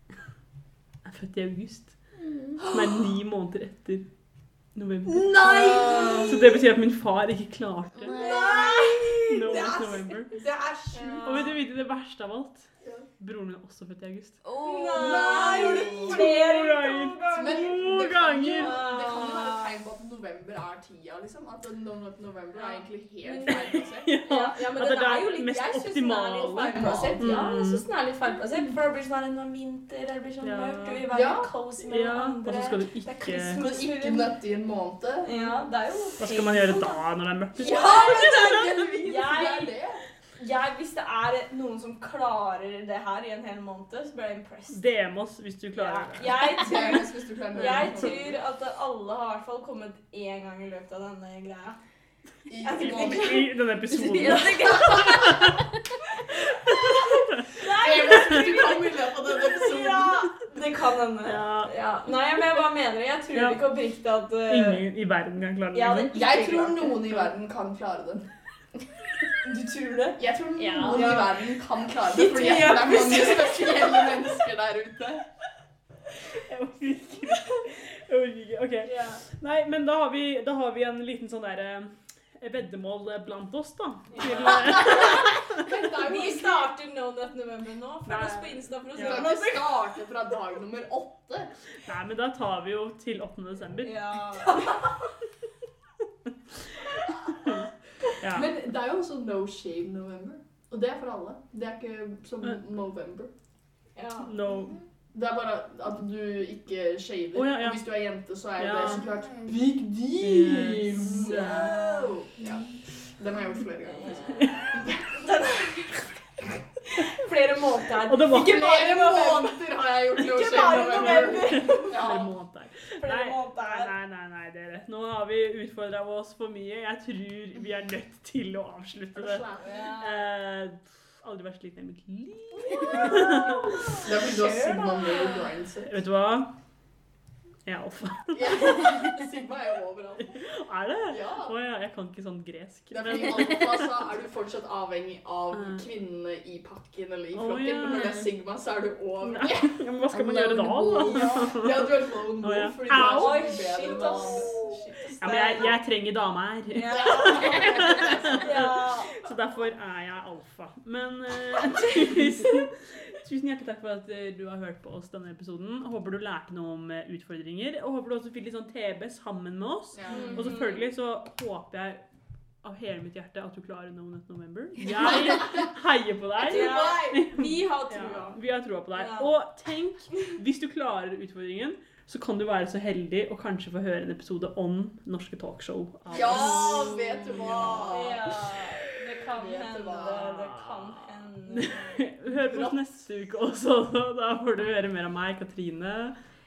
er født i august, Mm. som er ni måneder etter november. Nei! Så det betyr at min far ikke Oh klarte Nei! No Det One's er- November. Det er sjukt. Og vil du vite det verste av alt? Ja. Broren min er også født i august. Nei, gjorde du Nei! flere Men ganger? To det kan jo- ganger. Det kan jo være et tegn på at november er tida, liksom. At no- no- november er egentlig helt feil plassert. Ja. Ja, men At det den er er jo litt, mest jeg syns den er litt optimale. liksom. feilplassert. Ja, jeg Mm. syns den er litt feilplassert. For det blir sånn her en vinter, det blir sånn Ja. mørkt, og vi var Ja. litt cozy med Ja, og hverandre. så skal du Det er ikke Christmas. Men ikke nøtte i en måned. Ja, det er jo Hva skal man gjøre da når det er mørkt? Ja, Det Jeg- er det. Jeg, hvis det er noen som klarer det her i en hel måned, så blir jeg impressed. DM oss hvis du klarer det. Ja, jeg Det er tror, det hvis du klarer jeg det. tror at alle har i hvert fall kommet én gang i løpet av denne greia. I Jeg tror måned. I denne episoden. Ja, det kan- Det er det hvis du kommer i løpet av denne episoden. Ja, det kan hende. Ja, Ja. Nei, men jeg bare mener det. Jeg tror Ja. ikke oppriktig at eh, ingen i verden kan klare det. jeg hadde liksom. ikke Jeg tror klart det. noen i verden kan klare det. Du tror det? Jeg tror Ja. noen i verden kan klare det, Hit fordi me jeg tror det up, er mange spesielle mennesker der ute. Jeg orker ikke. Jeg orker ikke. Ok. Ja. Nei, men da har vi, da har vi en liten sånn derre eh, veddemål eh, blant oss, da. Til, eh, Dette er jo Vi starter No Nut November nå. Følg Nei. oss på Insta for å se Vi kan hva ikke starte fra dag nummer åtte. nei, men da tar vi jo til 8. desember. Ja. Ja. Men det er jo også No Shave November. Og det er for alle. Det er ikke som November. ja. No. Det er bare at du ikke shaver. Å, ja, ja. Og Hvis du er jente, så er Ja. det så klart big deal! Yes. Wow! Ja. Den har jeg gjort flere ganger. faktisk. Flere måneder. Og det var- ikke bare Flere november. månder har jeg gjort No Ikke Shave bare November. november. Ja. Flere måneder. Flere Nei. måneder. Nei, nei, nei, dere. Nå har vi utfordra oss for mye. Jeg tror vi er nødt til å avslutte det. Ja. Eh, aldri vært sliten i mitt liv. Det er fordi du har Kjør, Sigma da. med i grindset. Vet du hva? Jeg er alfa. Sigma er jo overalt. Er det? Ja. Å ja, jeg kan ikke sånn gresk. Det er Men, fordi alfa så er du fortsatt avhengig av Ah. Mm. kvinnene i pakken eller i Å, flokken. ja. Men når det er sigma, så er du over. Nei. men hva skal man gjøre da, da? Ja, du er lone Å, wolf ja. fordi du er så Oi, mye bedre shit, enn ass. alle. Shit, ass. Ja, men jeg, jeg trenger dame her. Ja. Ja. Så derfor er jeg alfa. Men eh, tusen, tusen hjertelig takk for at eh, du har hørt på oss denne episoden. Håper du lærte noe om eh, utfordringer, og håper du også fikk litt sånn TB sammen med oss. Ja. Mm. Og selvfølgelig så håper jeg av hele mitt hjerte at du klarer No Nut November. Jeg heier på deg. Ja. Vi har trua. Ja, vi har troa på deg. Ja. Og tenk, hvis du klarer utfordringen, så kan du være så heldig og kanskje få høre en episode om norske talkshow. av Ja, oss. vet du hva! Ja. Det kan Vet du hende. hva? Det kan hende. Hør på oss neste uke også. så Da får du høre mer av meg, Katrine.